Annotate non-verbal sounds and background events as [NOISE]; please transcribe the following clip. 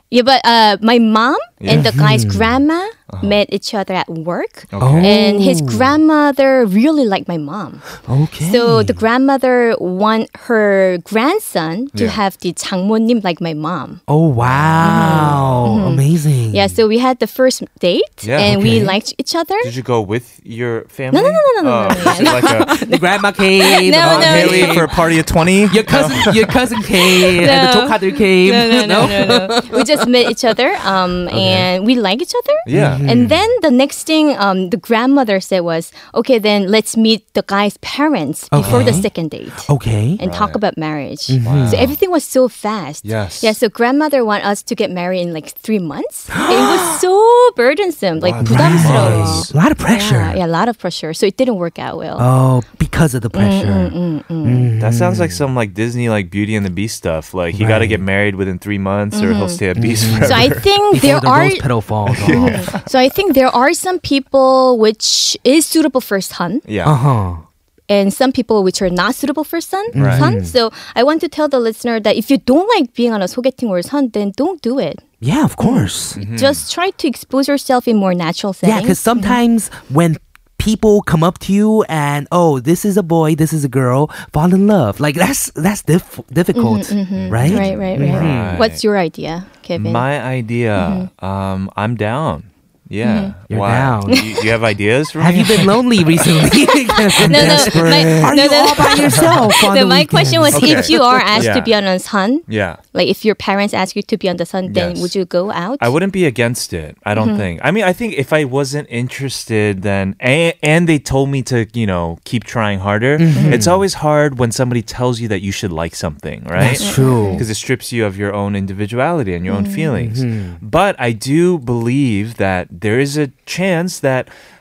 Yeah, but uh, my mom and the guy's Mm-hmm. grandma Uh-huh. met each other at work. Oh. And his grandmother really liked my mom. Okay. So the grandmother want her grandson to Yeah. have the 장모님 like my mom. oh wow. Amazing. Mm-hmm. Yeah, so we had the first date Mm. Yeah. and Okay. we liked each other. Did you go with your family? no, no, no, no, Oh, no, no, is it like [LAUGHS] The a grandma came. the No, mom no, came, Haley Haley for a party of 20? Your cousin, your cousin came, and the No. 조카들 came. No, no, no, no, [LAUGHS] no. we just met each other um, and we like each other. Yeah. Hmm. And then the next thing um, the grandmother said was, okay, then let's meet the guy's parents Uh-huh. before the Okay. second date. Okay. and talk about marriage. Mm-hmm. So everything was so fast. Yes. Yeah. So grandmother want us to get married in like three months. And it was so burdensome, like 부담스러워. A months. lot of pressure. Yeah, yeah, a lot of pressure. So it didn't work out well. Oh, because of the pressure. Mm, That sounds like some like Disney like Beauty and the Beast stuff. Like you got to get married within three months, or he'll stay a beast Mm-hmm. forever. Mm-hmm. so I think Before there the are rose petal [LAUGHS] falls off. so I think there are some people which is suitable for son [LAUGHS] yeah. Uh huh. and some people which are not suitable for sun, Right. sun. So I want to tell the listener that if you don't like being on a 소개팅 or sun, then don't do it. Yeah, of course. Just try to expose yourself in more natural settings. Yeah, because sometimes when people come up to you and oh, this is a boy, this is a girl, fall in love. Like that's that's diff- difficult, right? Mm-hmm, Right, right, right. Right. Hmm. What's your Mm-hmm. idea, Kevin? [LAUGHS] My idea, um, I'm down. Yeah. Mm-hmm. You're wow. down. You, you have ideas for Have me? you been lonely recently? [LAUGHS] [LAUGHS] no, no, my, Are no, you no. all by yourself? [LAUGHS] on No, the my question was weekends? Okay. if you are asked to Yeah. be on a sun, yeah. like if your parents ask you to be on the sun, then Yes. would you go out? I wouldn't be against it. I don't think. I mean, I think if I wasn't interested, then and, and they told me to, you know, keep trying harder. It's always hard when somebody tells you that you should like something, right? That's true. Because it strips you of your own individuality and your own feelings. Mm-hmm. But I do believe that there is a chance that